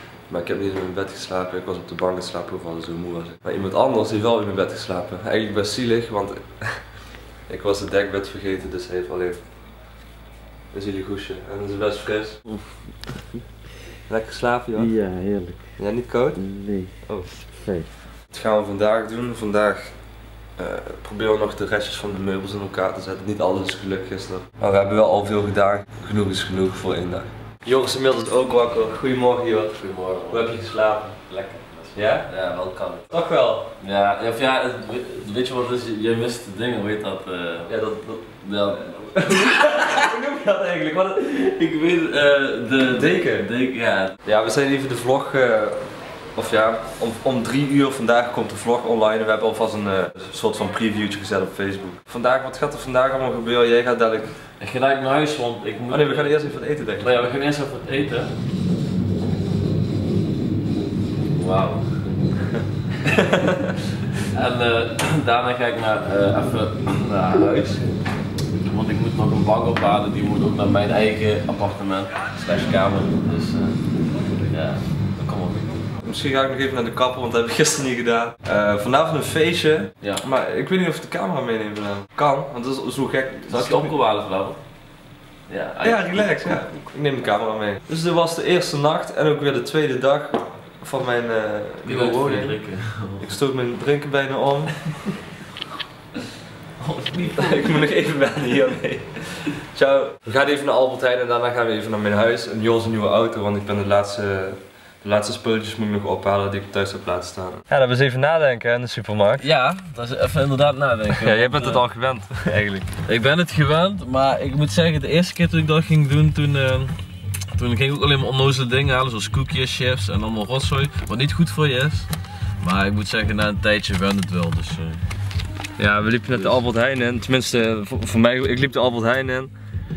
Maar ik heb niet in mijn bed geslapen. Ik was op de bank geslapen van zo moe was ik. Maar iemand anders heeft wel in mijn bed geslapen. Eigenlijk best zielig, want ik was het dekbed vergeten, dus hij heeft alleen een zielig hoesje. En dat is best fris. Lekker geslapen, joh. Ja, heerlijk. Ja, niet koud? Nee. Oh. Nee. Wat gaan we vandaag doen? Vandaag eh, proberen we nog de restjes van de meubels in elkaar te zetten. Niet alles is gelukt gisteren. Maar we hebben wel al veel gedaan. Genoeg is genoeg voor één dag. Joris inmiddels ook wakker. Goedemorgen Joris. Goedemorgen. Hoe heb je geslapen? Lekker. Ja? Ja, wel kan het. Toch wel? Ja, of ja, het- weet je wat het is? Je mist dingen, weet dat? eh Ja, dat... dat... ja, Hoe noem je dat eigenlijk? Wat ik weet eh de Deken. deken, ja. Ja, we zijn even de vlog... eh, of ja, om, om drie uur vandaag komt de vlog online. We hebben alvast een eh, soort van previewtje gezet op Facebook. Vandaag, wat gaat er vandaag allemaal gebeuren? Jij gaat dadelijk... Ik ga naar huis, want ik moet... Oh nee, we gaan eerst even wat eten denk ik. Maar ja, we gaan eerst even wat eten. Wauw. en eh, daarna ga ik naar, eh, even naar huis. Want ik moet nog een bank ophalen, die moet ook naar mijn eigen appartement, slash kamer. Dus eh, ja. Misschien ga ik nog even naar de kapper, want dat heb ik gisteren niet gedaan. Eh, vanavond een feestje. Ja. Maar ik weet niet of ik de camera meeneem vanavond. Kan, want dat is zo gek. Zal ik je opgewalen vanavond? Ja, Ja, relax. Ja. Ik neem de camera mee. Dus dit was de eerste nacht en ook weer de tweede dag van mijn Die nieuwe woning. drinken. Ik stoot mijn drinken bijna om. ik moet nog even wennen hiermee. Ciao. We gaan even naar Albert Heijn en daarna gaan we even naar mijn huis. En Jos een nieuwe auto, want ik ben de laatste, de laatste spulletjes moet ik nog ophalen die ik thuis heb laten staan. Ja, dat was even nadenken in de supermarkt. Ja, dat is even inderdaad nadenken. Ja, jij bent het al gewend eigenlijk. Ik ben het gewend, maar ik moet zeggen, de eerste keer toen ik dat ging doen, toen, eh, toen ging ik ook alleen maar onnozele dingen halen, zoals koekjes, chips en allemaal rotzooi, wat niet goed voor je is. Maar ik moet zeggen, na een tijdje wend het wel, dus... eh, Ja, we liepen net de Albert Heijn in. Tenminste, voor, voor mij, ik liep de Albert Heijn in.